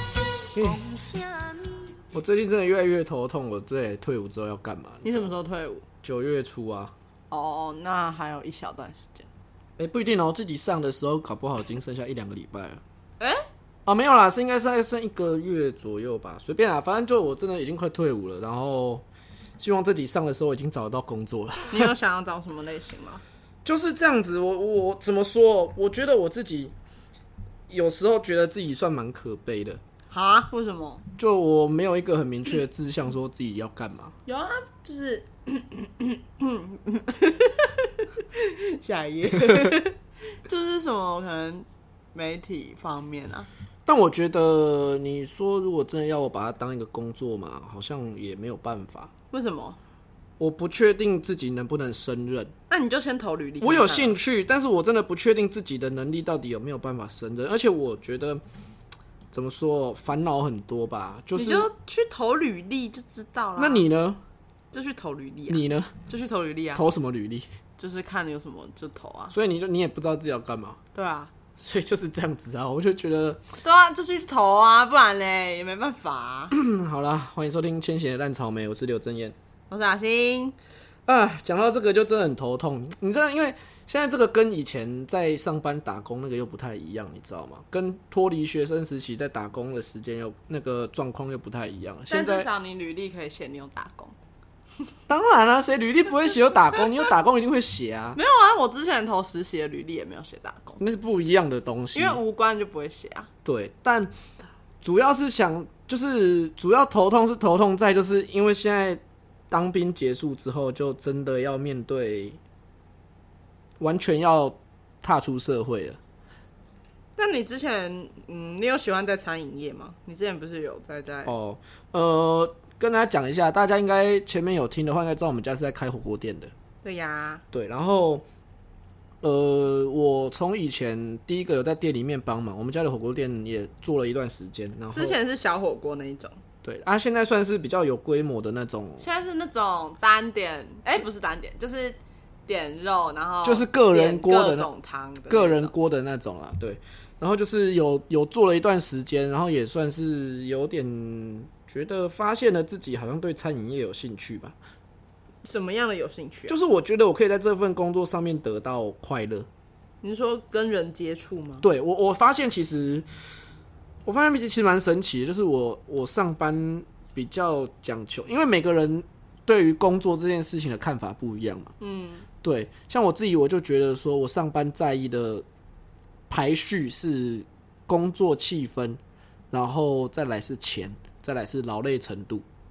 因为我最近真的越来越头痛，我这退伍之后要干嘛？你什么时候退伍？九月初啊，哦，那还有一小段时间。哎、不一定哦，自己上的时候搞不好已经剩下一两个礼拜了。哎啊，没有啦，是应该是还剩一个月左右吧，随便啦，反正就我真的已经快退伍了，然后希望自己上的时候已经找得到工作了。 你有想要找什么类型 吗？就是这样子，我我怎么说？我觉得我自己有时候觉得自己算蛮可悲的，啊？为什么？就我没有一个很明确的志向，说自己要干嘛。有啊，就是 下一页， 就是什么可能媒体方面啊，但我觉得你说如果真的要我把它当一个工作嘛，好像也没有办法。为什么？我不确定自己能不能胜任，那你就先投履历看看啊。我有兴趣，但是我真的不确定自己的能力到底有没有办法胜任。而且我觉得怎么说，烦恼很多吧。就是你就去投履历就知道了。那你呢？就去投履历、啊，你呢？就去投履历啊，投什么履历？就是看有什么就投啊。所以你就你也不知道自己要干嘛。对啊，所以就是这样子啊，我就觉得，对啊，就去投啊，不然嘞也没办法、 啊。嗯，好啦，欢迎收听《千禧的烂草莓》，我是刘真燕。我是阿星，啊，讲到这个就真的很头痛，你知道，因为现在这个跟以前在上班打工那个又不太一样，你知道吗？跟脱离学生时期在打工的时间又那个状况又不太一样了。现但至在少你履历可以写你有打工。当然啦、谁履历不会写有打工？你有打工一定会写啊，没有啊，我之前投实习的履历也没有写打工，那是不一样的东西因为。无关就不会写啊。对，但主要是想，就是主要头痛是头痛在，就是因为现在当兵结束之后，就真的要面对完全要踏出社会了。那你之前，嗯，你有喜欢在餐饮业吗？你之前不是有在在？哦，呃，跟大家讲一下，大家应该前面有听的话，应该知道我们家是在开火锅店的。对呀，对，然后，呃，我从以前第一个有在店里面帮忙，我们家的火锅店也做了一段时间。然后，之前是小火锅那一种，对啊，现在算是比较有规模的那种，现在是那种单点，哎、不是单点，就是点肉，然后就是个人锅的那点各种汤的那种，个人锅的那种啦。对，然后就是有有做了一段时间，然后也算是有点觉得发现了自己好像对餐饮业有兴趣吧。什么样的有兴趣啊、就是我觉得我可以在这份工作上面得到快乐。你是说跟人接触吗？对我，我发现其实，我发现其实蛮神奇的，就是我我上班比较讲求，因为每个人对于工作这件事情的看法不一样嘛。嗯，对，像我自己，我就觉得说我上班在意的排序是工作气氛，然后再来是钱，再来是劳累程度。